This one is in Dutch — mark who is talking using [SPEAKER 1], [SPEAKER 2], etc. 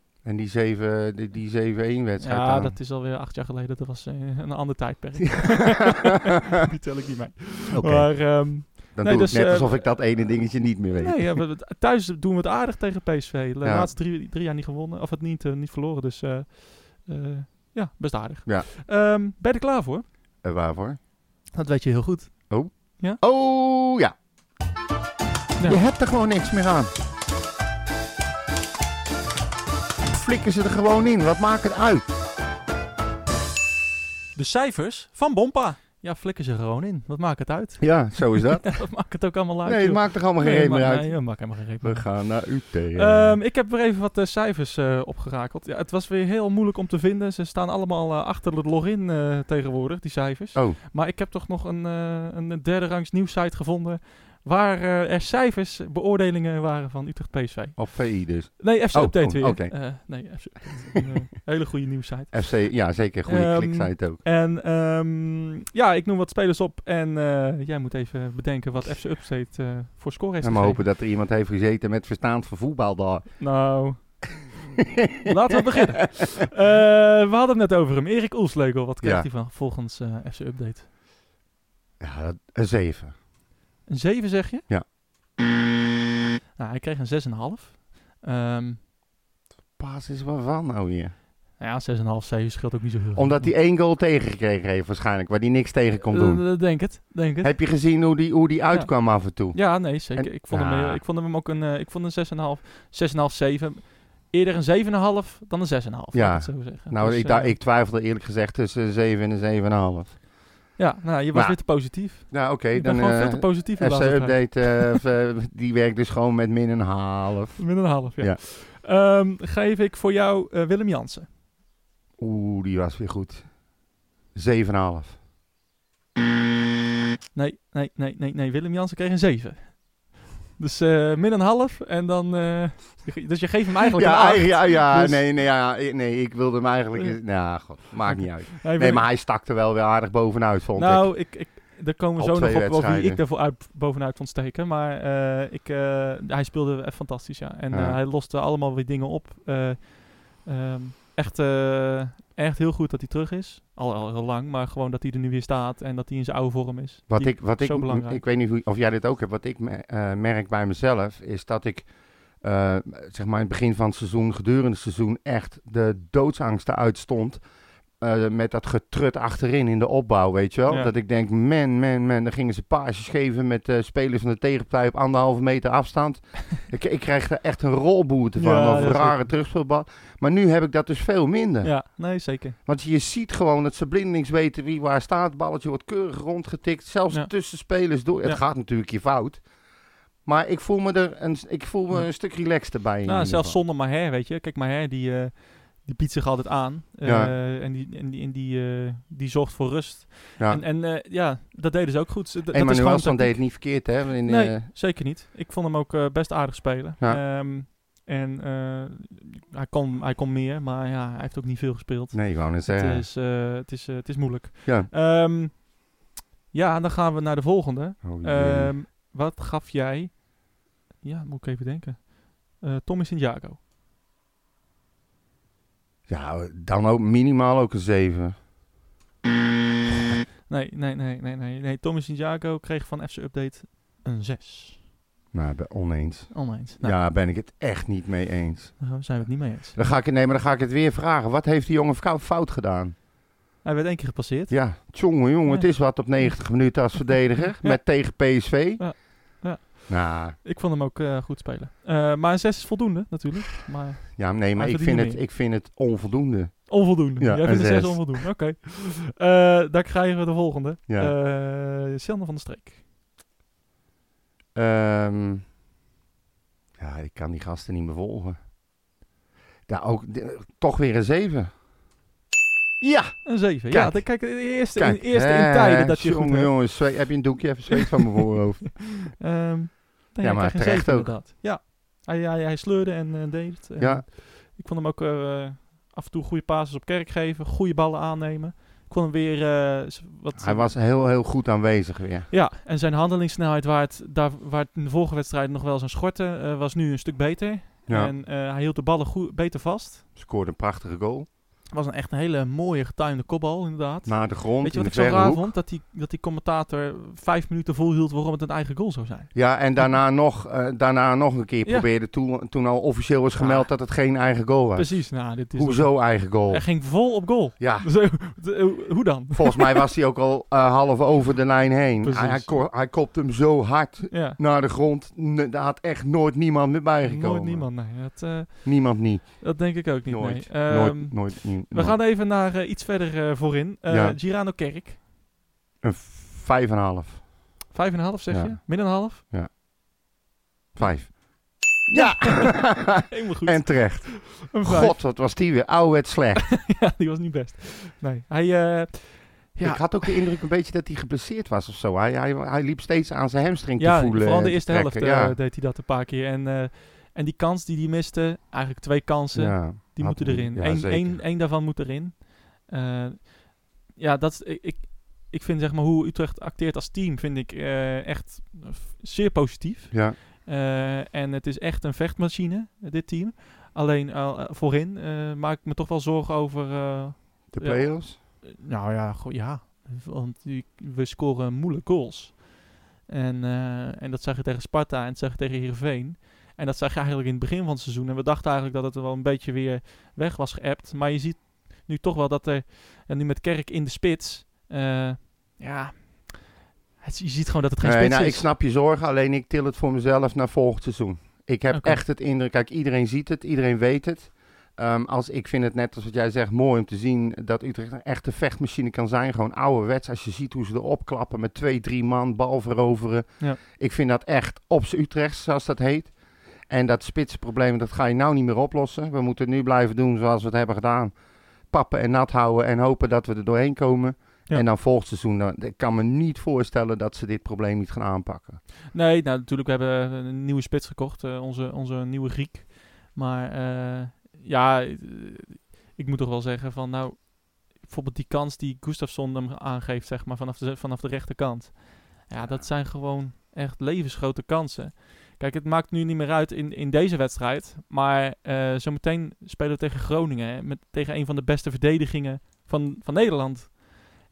[SPEAKER 1] En die 7 die, die 7-1 wedstrijd
[SPEAKER 2] Ja,
[SPEAKER 1] dan.
[SPEAKER 2] dat is alweer acht jaar geleden. Dat was eh, een ander tijdperk. die tel ik niet mee.
[SPEAKER 1] Oké.
[SPEAKER 2] Maar ehm,
[SPEAKER 1] Dan
[SPEAKER 2] nee,
[SPEAKER 1] doe
[SPEAKER 2] dus,
[SPEAKER 1] ik net
[SPEAKER 2] eh,
[SPEAKER 1] alsof ik dat ene dingetje niet meer weet.
[SPEAKER 2] nee, ja, we- we- thuis doen we het aardig tegen PSV. De
[SPEAKER 1] Ja.
[SPEAKER 2] laatste drie, drie jaar niet gewonnen. Of het niet, eh, niet verloren. Dus eh, eh, ja, best aardig.
[SPEAKER 1] Ja.
[SPEAKER 2] Ehm, ben je er klaar voor?
[SPEAKER 1] Eh, waarvoor?
[SPEAKER 2] Dat weet je heel goed.
[SPEAKER 1] Oh, ja.
[SPEAKER 2] Ja.
[SPEAKER 1] Je hebt er gewoon niks meer aan. Flikken ze er gewoon in, wat maakt het uit?
[SPEAKER 2] De cijfers van Bompa. Ja, flikken ze gewoon in. Wat maakt het uit?
[SPEAKER 1] Ja, zo is dat.
[SPEAKER 2] Dat maakt het ook allemaal uit.
[SPEAKER 1] nee, het
[SPEAKER 2] joh.
[SPEAKER 1] maakt toch allemaal geen
[SPEAKER 2] Nee,
[SPEAKER 1] reet
[SPEAKER 2] ma-
[SPEAKER 1] meer uit.
[SPEAKER 2] Nee, dat maakt helemaal geen reet meer
[SPEAKER 1] We
[SPEAKER 2] uit.
[SPEAKER 1] gaan naar Utrecht.
[SPEAKER 2] Ehm, ik heb weer even wat eh, cijfers eh, opgerakeld. Ja, het was weer heel moeilijk om te vinden. Ze staan allemaal eh, achter het login eh, tegenwoordig, die cijfers.
[SPEAKER 1] Oh.
[SPEAKER 2] Maar ik heb toch nog een, eh, een derde rangs nieuwssite gevonden. Waar eh, er cijfers, beoordelingen waren van Utrecht PSV.
[SPEAKER 1] Op VI dus.
[SPEAKER 2] Nee, FC
[SPEAKER 1] Oh,
[SPEAKER 2] Update
[SPEAKER 1] oh,
[SPEAKER 2] weer.
[SPEAKER 1] oké.
[SPEAKER 2] Eh, nee, FC Update. Een, eh, hele goede nieuwssite.
[SPEAKER 1] FC, ja zeker, goede
[SPEAKER 2] Ehm,
[SPEAKER 1] kliksite ook.
[SPEAKER 2] En ehm, ja, ik noem wat spelers op. En eh, jij moet even bedenken wat FC Update eh, voor score heeft
[SPEAKER 1] En maar hopen
[SPEAKER 2] gegeven.
[SPEAKER 1] dat er iemand heeft gezeten met verstand voor voetbal daar.
[SPEAKER 2] Nou, Laten we beginnen. Eh, we hadden het net over hem. Erik Oelslegel, wat krijgt
[SPEAKER 1] Ja.
[SPEAKER 2] hij van volgens eh, FC Update?
[SPEAKER 1] Ja, dat- een 7.
[SPEAKER 2] Een 7 zeg je?
[SPEAKER 1] Ja.
[SPEAKER 2] Nou, hij kreeg een 6,5. Ehm
[SPEAKER 1] Pas is waarvan nou weer?
[SPEAKER 2] nou ja, 6,5, 7 scheelt ook niet zo heel veel.
[SPEAKER 1] Omdat hij één goal tegengekregen heeft waarschijnlijk, waar hij niks tegen kon doen.
[SPEAKER 2] Eh, eh, denk het, denk het.
[SPEAKER 1] Heb je gezien hoe die, hoe die uitkwam af en toe?
[SPEAKER 2] Ja, nee, zeker.
[SPEAKER 1] En-
[SPEAKER 2] ik, vond hem,
[SPEAKER 1] Ja.
[SPEAKER 2] heel- ik vond hem ook een, eh, ik vond een 6,5, 6,5, 7. Eerder een 7,5 dan een 6,5. laat
[SPEAKER 1] Ja.
[SPEAKER 2] ik het zo zeggen.
[SPEAKER 1] Nou,
[SPEAKER 2] Dus,
[SPEAKER 1] ik, daar,
[SPEAKER 2] eh,
[SPEAKER 1] ik twijfelde eerlijk gezegd tussen een 7 en een 7,5.
[SPEAKER 2] Ja, nou, je was
[SPEAKER 1] Maar-
[SPEAKER 2] weer te positief.
[SPEAKER 1] Nou, oké,
[SPEAKER 2] Ik ben
[SPEAKER 1] dan
[SPEAKER 2] gewoon veel
[SPEAKER 1] eh
[SPEAKER 2] te positief. in de laatste tijd.
[SPEAKER 1] FC-update, eh, die werkt dus gewoon met min een half.
[SPEAKER 2] Min een half, ja.
[SPEAKER 1] Ja.
[SPEAKER 2] Ehm, geef ik voor jou eh, Willem Jansen.
[SPEAKER 1] Oeh, die was weer goed. 7,5.
[SPEAKER 2] Nee, nee, nee, nee, nee. Willem Jansen kreeg een 7. Dus eh, min een half en dan... eh, je ge- dus je geeft hem eigenlijk een
[SPEAKER 1] Ja,
[SPEAKER 2] acht.
[SPEAKER 1] eigen- ja, ja,
[SPEAKER 2] Dus-
[SPEAKER 1] nee, nee, ja, ik- nee, ik wilde hem eigenlijk...
[SPEAKER 2] Ja.
[SPEAKER 1] eens- Nou, god, maakt niet uit.
[SPEAKER 2] Hij
[SPEAKER 1] Nee,
[SPEAKER 2] wil-
[SPEAKER 1] maar hij stak er wel weer aardig bovenuit, vond ik.
[SPEAKER 2] nou, ik, ik, daar komen we
[SPEAKER 1] Al
[SPEAKER 2] zo nog
[SPEAKER 1] twee
[SPEAKER 2] op wel wie ik
[SPEAKER 1] wedstrijden.
[SPEAKER 2] daarvoor uit, bovenuit vond steken. Maar eh, ik, eh, hij speelde echt fantastisch, ja. En
[SPEAKER 1] Ja.
[SPEAKER 2] eh, hij loste allemaal weer dingen op. Eh, ehm, echt, eh, echt heel goed dat hij terug is. Al, al heel lang, maar gewoon dat hij er nu weer staat en dat hij in zijn oude vorm is.
[SPEAKER 1] Wat
[SPEAKER 2] Die-
[SPEAKER 1] ik, wat
[SPEAKER 2] zo
[SPEAKER 1] ik,
[SPEAKER 2] belangrijk.
[SPEAKER 1] ik weet niet hoe- of jij dit ook hebt. Wat ik me- eh, merk bij mezelf is dat ik, eh, zeg maar, in het begin van het seizoen, gedurende het seizoen, echt de doodsangsten uitstond. eh, met dat getrut achterin in de opbouw, weet je wel.
[SPEAKER 2] Ja.
[SPEAKER 1] Dat ik denk, man, man, man, dan gingen ze paasjes geven met eh, spelers van de tegenpartij op anderhalve meter afstand. ik, ik krijg er echt een rolboete van,
[SPEAKER 2] Ja,
[SPEAKER 1] of
[SPEAKER 2] dat is
[SPEAKER 1] rare terugspeelbal. Maar nu heb ik dat dus veel minder.
[SPEAKER 2] Ja, nee, zeker.
[SPEAKER 1] Want je ziet gewoon dat ze blindelings weten wie waar staat. Balletje wordt keurig rondgetikt. Zelfs
[SPEAKER 2] Ja.
[SPEAKER 1] tussen spelers door. Het
[SPEAKER 2] Ja.
[SPEAKER 1] gaat natuurlijk je fout. Maar ik voel me er een, ik voel me
[SPEAKER 2] Ja.
[SPEAKER 1] een stuk relaxter bij. in
[SPEAKER 2] Nou,
[SPEAKER 1] ieder
[SPEAKER 2] zelfs
[SPEAKER 1] geval.
[SPEAKER 2] zonder Maher, weet je. Kijk, Maher, die, eh, die biedt zich altijd aan. Eh,
[SPEAKER 1] Ja.
[SPEAKER 2] En, die, en, die, en die, eh, die zorgt voor rust.
[SPEAKER 1] Ja.
[SPEAKER 2] En, en eh, ja, dat deden ze ook goed. Z- dat- dat is
[SPEAKER 1] En
[SPEAKER 2] gewoon
[SPEAKER 1] Manuelson deed
[SPEAKER 2] tactiek.
[SPEAKER 1] het niet verkeerd, hè? In,
[SPEAKER 2] Nee,
[SPEAKER 1] eh,
[SPEAKER 2] zeker niet. Ik vond hem ook eh, best aardig spelen.
[SPEAKER 1] Ja.
[SPEAKER 2] Ehm, en eh, hij, kon, hij kon meer, maar ja, hij heeft ook niet veel gespeeld.
[SPEAKER 1] nee, ik wou net
[SPEAKER 2] Het,
[SPEAKER 1] zeggen.
[SPEAKER 2] is, eh, het, is, eh, het is moeilijk.
[SPEAKER 1] Ja.
[SPEAKER 2] Ehm, ja, en dan gaan we naar de volgende.
[SPEAKER 1] Oh, jee.
[SPEAKER 2] Ehm, wat gaf jij... Ja, moet ik even denken. Eh Tommy Santiago.
[SPEAKER 1] ja, dan ook minimaal ook een 7.
[SPEAKER 2] Nee, nee, nee, nee, nee. nee. Tommy Santiago kreeg van FC Update een 6.
[SPEAKER 1] Nou, ik ben oneens.
[SPEAKER 2] Oneens. Nou,
[SPEAKER 1] Ja, ben ik het echt niet mee eens.
[SPEAKER 2] daar zijn we het niet mee eens.
[SPEAKER 1] Dan ga ik, nee, maar dan ga ik het weer vragen. Wat heeft die jongen fou- fout gedaan?
[SPEAKER 2] Hij werd één keer gepasseerd.
[SPEAKER 1] Ja, jongen, jongen,
[SPEAKER 2] Ja.
[SPEAKER 1] het is wat op 90 minuten als verdediger.
[SPEAKER 2] Ja.
[SPEAKER 1] Met tegen PSV.
[SPEAKER 2] Ja. Ja.
[SPEAKER 1] Nou,
[SPEAKER 2] Ik vond hem ook eh, goed spelen. Eh, maar een 6 is voldoende, natuurlijk. Maar
[SPEAKER 1] ja, nee, maar
[SPEAKER 2] Hij
[SPEAKER 1] ik
[SPEAKER 2] verdient
[SPEAKER 1] vind, het,
[SPEAKER 2] meer.
[SPEAKER 1] ik vind het onvoldoende.
[SPEAKER 2] onvoldoende.
[SPEAKER 1] Ja,
[SPEAKER 2] Jij vindt
[SPEAKER 1] een
[SPEAKER 2] een 6
[SPEAKER 1] zes.
[SPEAKER 2] onvoldoende. Oké. Eh, daar krijgen we de volgende.
[SPEAKER 1] Ja.
[SPEAKER 2] Eh Sander van der Streek.
[SPEAKER 1] Ehm, ja, ik kan die gasten niet meer volgen. Ja, ook de- toch weer een 7. Ja,
[SPEAKER 2] Een 7.
[SPEAKER 1] Kijk.
[SPEAKER 2] Ja, dan, kijk, de eerste,
[SPEAKER 1] kijk.
[SPEAKER 2] in, eerste in
[SPEAKER 1] Eh,
[SPEAKER 2] tijden dat je
[SPEAKER 1] jongen,
[SPEAKER 2] goed hebt.
[SPEAKER 1] jongen, zweet- heb je een doekje even zweet van mijn voorhoofd?
[SPEAKER 2] Ehm, nee,
[SPEAKER 1] Ja,
[SPEAKER 2] ja,
[SPEAKER 1] maar
[SPEAKER 2] maar
[SPEAKER 1] terecht ook.
[SPEAKER 2] Inderdaad. Ja, hij, hij, hij sleurde en eh, deed het. En
[SPEAKER 1] Ja.
[SPEAKER 2] Ik vond hem ook eh, af en toe goede passes op kerk geven, goede ballen aannemen. Ik vond hem weer eh, z- wat...
[SPEAKER 1] Hij was heel, heel goed aanwezig weer.
[SPEAKER 2] Ja, en zijn handelingssnelheid, waar het, daar, waar het in de vorige wedstrijd nog wel zo'n schorten, eh, was nu een stuk beter.
[SPEAKER 1] Ja,
[SPEAKER 2] En eh, hij hield de ballen goed, beter vast.
[SPEAKER 1] scoorde een prachtige goal.
[SPEAKER 2] Het was een echt een hele mooie getimede kopbal, inderdaad.
[SPEAKER 1] Naar de grond,
[SPEAKER 2] Weet je
[SPEAKER 1] in
[SPEAKER 2] wat ik
[SPEAKER 1] de
[SPEAKER 2] zo
[SPEAKER 1] verre
[SPEAKER 2] raar
[SPEAKER 1] hoek.
[SPEAKER 2] vond? Dat die, dat die commentator vijf minuten volhield waarom het een eigen goal zou zijn.
[SPEAKER 1] Ja, en daarna nog, eh, daarna nog een keer
[SPEAKER 2] Ja.
[SPEAKER 1] probeerde toen, toen al officieel was gemeld
[SPEAKER 2] Ah.
[SPEAKER 1] dat het geen eigen goal was.
[SPEAKER 2] Precies, nou, dit is...
[SPEAKER 1] Hoezo eigen goal?
[SPEAKER 2] Hij ging vol op goal.
[SPEAKER 1] Ja,
[SPEAKER 2] Dus, eh, d- eh, hoe dan?
[SPEAKER 1] volgens mij was hij ook al eh, half over de lijn heen.
[SPEAKER 2] Precies.
[SPEAKER 1] Hij, hij, ko- hij kopt hem zo hard
[SPEAKER 2] Ja.
[SPEAKER 1] naar de grond. N- daar had echt nooit niemand meer bijgekomen.
[SPEAKER 2] Nooit niemand, nee. Dat, eh,
[SPEAKER 1] Niemand niet.
[SPEAKER 2] dat denk ik ook niet,
[SPEAKER 1] Nooit.
[SPEAKER 2] nee. Ehm,
[SPEAKER 1] nooit, nooit, nie-
[SPEAKER 2] We
[SPEAKER 1] nooit.
[SPEAKER 2] gaan even naar eh, iets verder eh, voorin. Eh,
[SPEAKER 1] Ja.
[SPEAKER 2] Girano Kerk.
[SPEAKER 1] Een v- vijf en een half.
[SPEAKER 2] Vijf en een half, zeg
[SPEAKER 1] Ja.
[SPEAKER 2] je? Min een half?
[SPEAKER 1] Vijf.
[SPEAKER 2] Ja! Helemaal goed.
[SPEAKER 1] en terecht.
[SPEAKER 2] een vijf.
[SPEAKER 1] God, wat was die weer. Ouwet slecht.
[SPEAKER 2] ja, die was niet best. Nee, hij... eh, ja,
[SPEAKER 1] Ik had ook de indruk een beetje dat hij geblesseerd was of zo. Hij, hij, hij liep steeds aan zijn hamstring
[SPEAKER 2] ja,
[SPEAKER 1] te voelen.
[SPEAKER 2] vooral de
[SPEAKER 1] en te
[SPEAKER 2] eerste helft
[SPEAKER 1] trekken.
[SPEAKER 2] eh, deed hij dat een paar keer. En, eh, en die kans die hij miste, eigenlijk twee kansen,
[SPEAKER 1] Ja,
[SPEAKER 2] die
[SPEAKER 1] had
[SPEAKER 2] moeten
[SPEAKER 1] hem.
[SPEAKER 2] erin.
[SPEAKER 1] Ja,
[SPEAKER 2] Eén
[SPEAKER 1] zeker.
[SPEAKER 2] één- één daarvan moet erin. Eh, ja, dat is, ik, ik, ik vind zeg maar hoe Utrecht acteert als team, vind ik eh, echt f- zeer positief.
[SPEAKER 1] Ja,
[SPEAKER 2] Eh, en het is echt een vechtmachine, eh, dit team. Alleen al, eh, voorin eh, maak ik me toch wel zorgen over... eh,
[SPEAKER 1] de
[SPEAKER 2] Ja.
[SPEAKER 1] play-offs.
[SPEAKER 2] eh, Nou ja, go- ja. Want die- we scoren moeilijk goals. En, eh, en dat zag je tegen Sparta en dat zag je tegen Heerenveen. En dat zag je eigenlijk in het begin van het seizoen. En we dachten eigenlijk dat het wel een beetje weer weg was geappt. Maar je ziet nu toch wel dat er... En nu met Kerk in de spits... eh, ja... Het, je ziet gewoon dat het geen
[SPEAKER 1] Nee,
[SPEAKER 2] spits
[SPEAKER 1] nou, ik
[SPEAKER 2] is.
[SPEAKER 1] snap je zorgen, alleen ik til het voor mezelf naar volgend seizoen. Ik heb
[SPEAKER 2] Oké.
[SPEAKER 1] echt het indruk, kijk, iedereen ziet het, iedereen weet het. Ehm, als, ik vind het net als wat jij zegt, mooi om te zien dat Utrecht een echte vechtmachine kan zijn. Gewoon ouderwets, als je ziet hoe ze erop klappen met twee, drie man, bal veroveren.
[SPEAKER 2] Ja.
[SPEAKER 1] Ik vind dat echt op z'n Utrecht, zoals dat heet. En dat spitsenprobleem, dat ga je nou niet meer oplossen. We moeten nu blijven doen zoals we het hebben gedaan. Pappen en nat houden en hopen dat we er doorheen komen.
[SPEAKER 2] Ja.
[SPEAKER 1] En dan volgend seizoen, dan, ik kan me niet voorstellen dat ze dit probleem niet gaan aanpakken.
[SPEAKER 2] Nee, nou natuurlijk, we hebben eh, een nieuwe spits gekocht, eh, onze, onze nieuwe Griek. Maar eh, ja, eh, ik moet toch wel zeggen van nou, bijvoorbeeld die kans die Gustafsson hem aangeeft, zeg maar, vanaf de, vanaf de rechterkant. Ja, dat zijn gewoon echt levensgrote kansen. Kijk, het maakt nu niet meer uit in, in deze wedstrijd. Maar eh, zometeen spelen we tegen Groningen. hè, met, tegen een van de beste verdedigingen van, van Nederland.